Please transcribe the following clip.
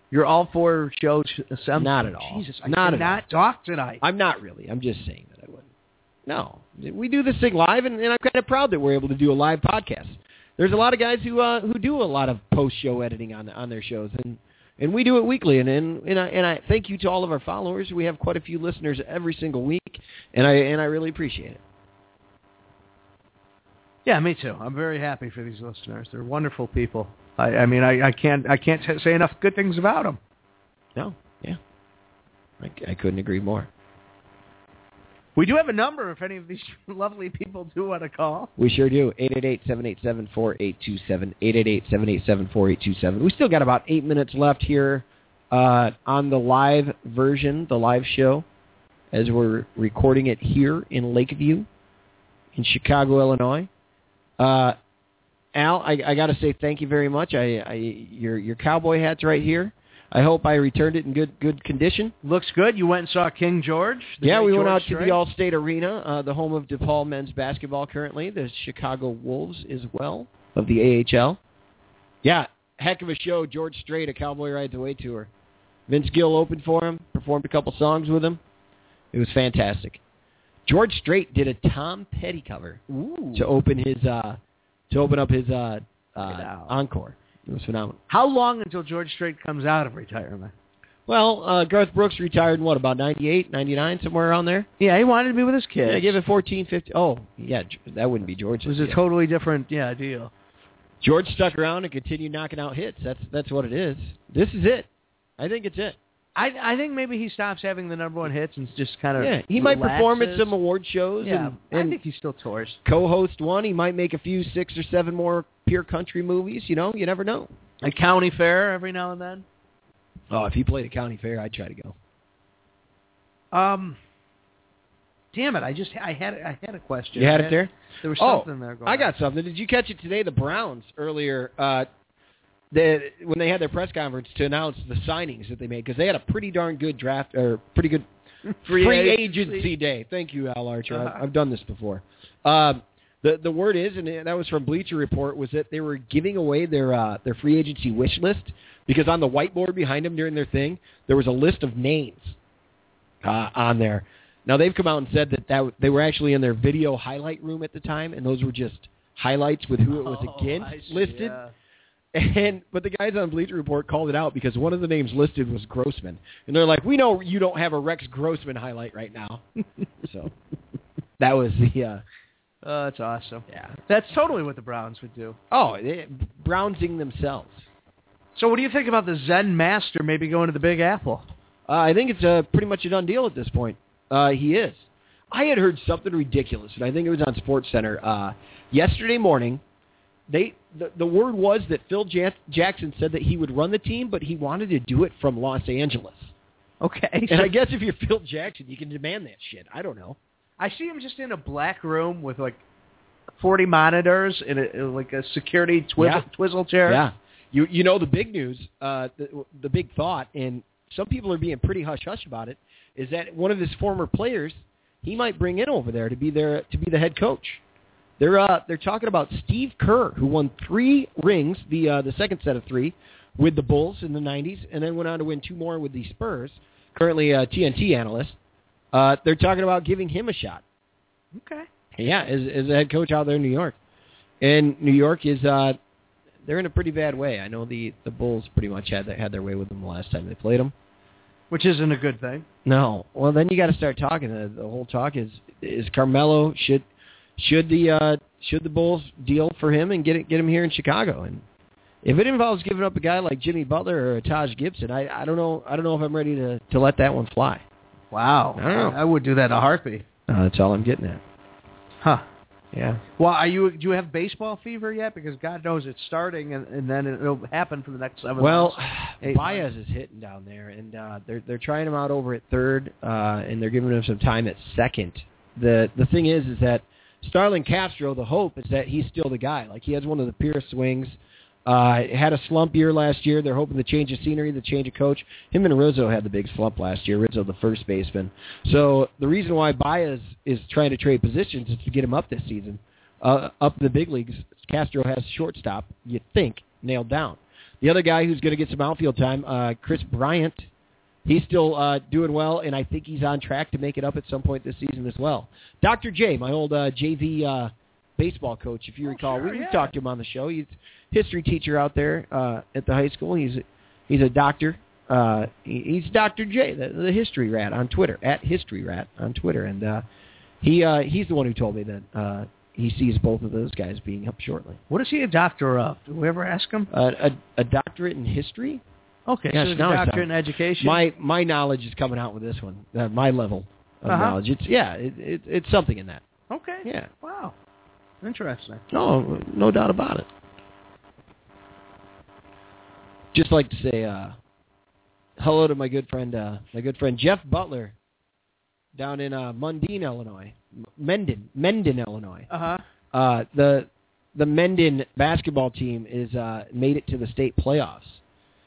You're all for show sh- censorship. Not at all. Jesus, I Not at all. cannot talk tonight. I'm not really. I'm just saying that I wouldn't. No, we do this thing live, and, and I'm kind of proud that we're able to do a live podcast. There's a lot of guys who uh, who do a lot of post show editing on on their shows, and and we do it weekly. And and and I, and I thank you to all of our followers. We have quite a few listeners every single week, and I and I really appreciate it. Yeah, me too. I'm very happy for these listeners. They're wonderful people. I, I mean, I, I can't I can't t- say enough good things about them. No, yeah, I, I couldn't agree more. We do have a number if any of these lovely people do want to call. We sure do. 888-787-4827. 888-787-4827. We still got about eight minutes left here uh, on the live version, the live show, as we're recording it here in Lakeview in Chicago, Illinois. Uh, Al, I, I got to say thank you very much. I, I your your cowboy hat's right here. I hope I returned it in good good condition. Looks good. You went and saw King George. the Yeah, great we went George out to Strait. the Allstate Arena, uh, the home of DePaul men's basketball currently, the Chicago Wolves as well of the AHL. Yeah, heck of a show. George Strait, a Cowboy Rides Away tour. Vince Gill opened for him, performed a couple songs with him. It was fantastic. George Strait did a Tom Petty cover Ooh. to open his uh, to open up his uh, uh, out. encore. It was phenomenal. How long until George Strait comes out of retirement? Well, uh, Garth Brooks retired in what about 98, 99, somewhere around there. Yeah, he wanted to be with his kids. Yeah, give it 14, 15. Oh, yeah, G- that wouldn't be George. it was a Yeah. totally different yeah deal. George stuck around and continued knocking out hits. That's that's what it is. This is it. I think it's it. I I think maybe he stops having the number one hits and just kind of Yeah, he might perform at some award shows Yeah, and, I and think he still tours. co-host one. He might make a few six or seven more pure country movies. You know, you never know. A county fair every now and then. Oh, if he played a county fair, I'd try to go. Um, damn it! I just I had I had a question. You had I it there. There was Oh, something there going. I on. got something. Did you catch it today? The Browns earlier, uh, the, when they had their press conference to announce the signings that they made, because they had a pretty darn good draft or pretty good free, agency. day. Thank you, Al Archer. I've, Uh-huh. I've done this before. Um, the the word is, and that was from Bleacher Report, was that they were giving away their uh, their free agency wish list because on the whiteboard behind them during their thing there was a list of names uh, on there. Now they've come out and said that, that they were actually in their video highlight room at the time, and those were just highlights with who it was Oh, against I see, listed. yeah. And but the guys on Bleacher Report called it out because one of the names listed was Grossman, and they're like, "We know you don't have a Rex Grossman highlight right now." so that was the uh, Oh, that's awesome. yeah. That's totally what the Browns would do. Oh, they, Brownsing themselves. So, what do you think about the Zen Master maybe going to the Big Apple? Uh, I think it's uh, pretty much a done deal at this point. Uh, he is. I had heard something ridiculous, and I think it was on Sports Center uh, yesterday morning. They the, the word was that Phil Jan- Jackson said that he would run the team, but he wanted to do it from Los Angeles. Okay, so And I guess if you're Phil Jackson, you can demand that shit. I don't know. I see him just in a black room with like forty monitors in a, like a security twizzle, Yeah. twizzle chair. Yeah. You you know the big news, uh, the, the big thought, and some people are being pretty hush hush about it, is that one of his former players he might bring in over there to be their to be the head coach. They're uh, they're talking about Steve Kerr, who won three rings, the uh, the second set of three, with the Bulls in the '90s, and then went on to win two more with the Spurs. Currently a TNT analyst. Uh, they're talking about giving him a shot. Okay. Yeah, as, as a head coach out there in New York, and New York is uh, they're in a pretty bad way. I know the the Bulls pretty much had had their way with them the last time they played them. Which isn't a good thing. No, well then you got to start talking. The, the whole talk is is Carmelo should should the uh, should the Bulls deal for him and get it, get him here in Chicago and. If it involves giving up a guy like Jimmy Butler or Taj Gibson, I, I don't know. I don't know if I'm ready to, to let that one fly. Wow. I don't know. I would do that in a heartbeat. Uh, that's all I'm getting at. Huh. Yeah. Well, are you? Do you have baseball fever yet? Because God knows it's starting, and, and then it'll happen for the next seven. Well, months. Eight Baez is hitting down there, and uh, they're they're trying him out over at third, uh, and they're giving him some time at second. the The thing is, is that Starling Castro, the hope is that he's still the guy. Like he has one of the purest swings. Uh, had a slump year last year. They're hoping the change of scenery, the change of coach. Him and Rizzo had the big slump last year. Rizzo, the first baseman. So the reason why Baez is trying to trade positions is to get him up this season, uh, up in the big leagues. Castro has shortstop. You think nailed down. The other guy who's going to get some outfield time, uh, Chris Bryant, he's still uh, doing well, and I think he's on track to make it up at some point this season as well. Dr. J, my old uh, JV uh, baseball coach, if you recall, Oh, sure, we, we yeah. talked to him on the show. He's a history teacher out there uh, at the high school. He's he's a doctor. Uh, he, he's Dr. J, the, the history rat on Twitter at history rat on Twitter, and uh, he uh, he's the one who told me that uh, he sees both of those guys being up shortly. What is he a doctor of? Do we ever ask him? Uh, a, a doctorate in history. Okay, Gosh, so he's now a it's doctor time. in education. My my knowledge is coming out with this one. Uh, my level of Uh-huh. knowledge. It's yeah, it, it, it's something in that. okay. Yeah. Wow. Interesting. No, no doubt about it. Just like to say uh, hello to my good friend, uh, my good friend Jeff Butler, down in uh, Mundine, Illinois, M- Mendon, Mendon, Illinois. Uh huh. Uh, the the Mendon basketball team is uh, made it to the state playoffs